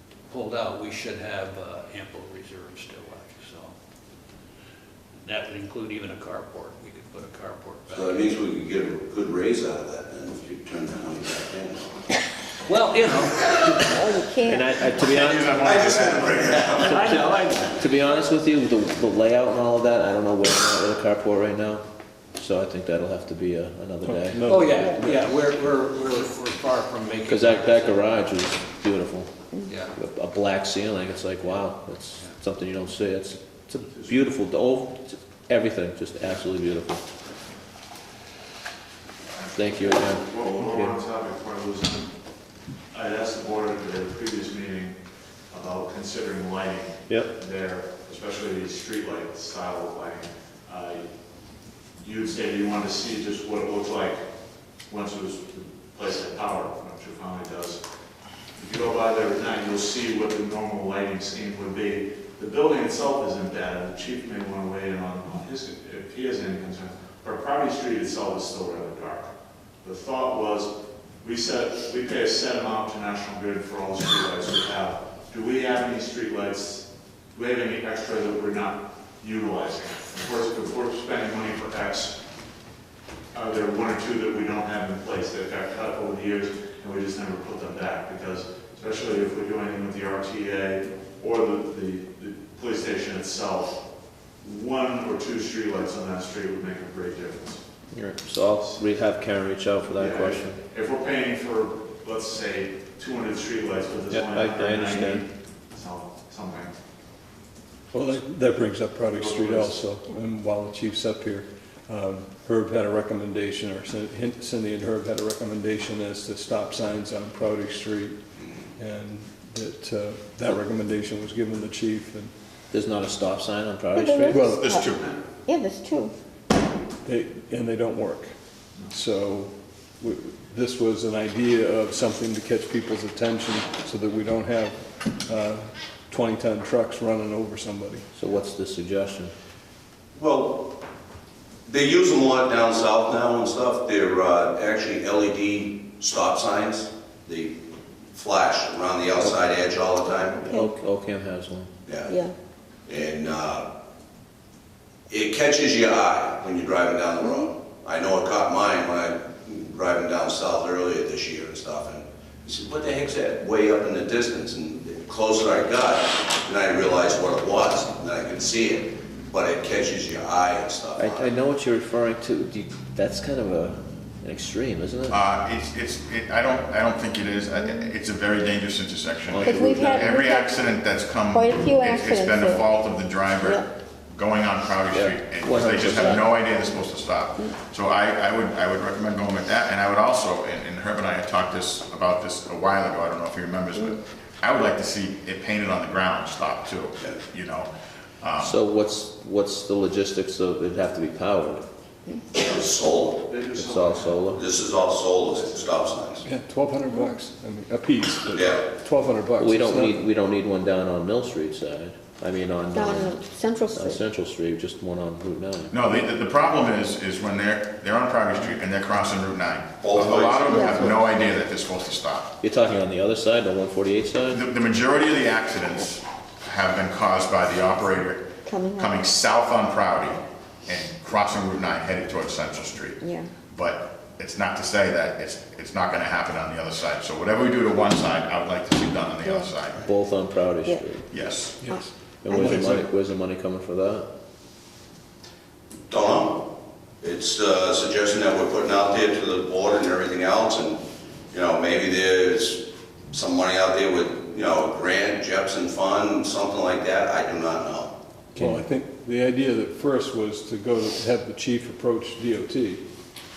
pulled out, we should have uh, ample reserves still left, so. That would include even a carport, we could put a carport back. So that means we could get a good raise out of that, and if you turn that money back Well, you know, Oh, you And can't. I, I, to be honest, in. I just had to bring it up. I know, I, to be honest with you, the, the layout and all of that, I don't know where I'm at with a carport right now. So I think that'll have to be uh, another day. oh, yeah, yeah, we're, we're, we're we're far from making. Because that, that garage is beautiful. Yeah. A, a black ceiling, it's like, wow, that's something you don't see. It's, it's a beautiful, the old, it's everything, just absolutely beautiful. Thank you again. Well, one more topic before I lose it. I had asked the board at the previous meeting about considering lighting Yep, there, especially the streetlight style of lighting. Uh, You'd say you wanted to see just what it looked like once it was placed at power, which it finally does. If you go by there at night, you'll see what the normal lighting scheme would be. The building itself isn't bad, the chief may want to weigh in on on his, if he has any concern, but Property Street itself is still rather dark. The thought was, we set, we pay a set amount to National Grid for all the streetlights we have. Do we have any streetlights, do we have any extra that we're not utilizing? Of course, if we're spending money for X, are there one or two that we don't have in place that got cut over the years and we just never put them back? Because especially if we're doing anything with the RTA or the, the, the police station itself, one or two streetlights on that street would make a great difference. All right, so I'll re- have Karen reach out for that Yeah, question. If we're paying for, let's say, two hundred streetlights, but there's Yeah, only I- I hundred and ninety, understand. something. Well, that- that brings up Product Street also, and while the chief's up here, um, Herb had a recommendation, or Cin- Cindy and Herb had a recommendation as to stop signs on Product Street, and that, uh, that recommendation was given the chief, and There's not a stop sign on Priory Yeah, Street? there Well, There's two. Yeah, there's two. they, and they don't work. So, we- this was an idea of something to catch people's attention, so that we don't have 20-ton trucks running over somebody. So what's the suggestion? Well, they use them a lot down south now and stuff. They're uh, actually LED stop signs. They flash around the outside edge all the time. O- Ocam has one. Yeah. Yeah. And uh, it catches your eye when you're driving down the road. Mm-hmm. I know it caught mine when I driving down south earlier this year and stuff. And I said, what the heck's that way up in the distance? And the closer I got, then I realized what it was. And then I could see it, but it catches your eye and stuff. I, on I it. know what you're referring to. Do you- That's kind of a, an extreme, isn't it? Uh, It's, it's, it- I don't, I don't think it is, I- it's a very dangerous intersection. Because we've had- Every we've had accident that's come. quite a few it's- It's been the accidents. fault of the Yeah. driver going on Crowder Yeah, Street, and 'cause they just have no idea they're supposed to stop. So I, I would, I would recommend going with that, and I would also, and and Herb and I had talked this, about this a while ago, I don't know if he remembers, but I would like to see it painted on the ground, stop too, you know? So what's, what's the logistics of, it'd have to be powered? It's solar. They do It's something. all solar? This is all solar stop signs. Yeah, twelve hundred bucks, I mean, a piece, but Yeah. twelve hundred bucks. We it's don't not- need, we don't need one down on Mill Street side. I mean, on, Down um, on Central on Street. Central Street, just one on Route nine. No, the, the- the problem is, is when they're, they're on Crowder Street and they're crossing Route 9. A Both lot of them ways. have no idea that they're supposed to stop. You're talking on the other side, the one forty-eight side? The, the majority of the accidents have been caused by the operator Coming up. coming south on Prouty and crossing Route 9 headed towards Central Street. Yeah. But it's not to say that it's, it's not gonna happen on the other side. So whatever we do to one side, I would like to see done on the other side. Both on Proudy Yeah. Street. Yes. Yes. And where's Okay. the money, where's the money coming for that? Don't know. It's uh, a suggestion that we're putting out there to the board and everything else, and, you know, maybe there's some money out there with, you know, grant, Jepson Fund, something like that, I do not know. Well, I think the idea that first was to go to have the chief approach DOT.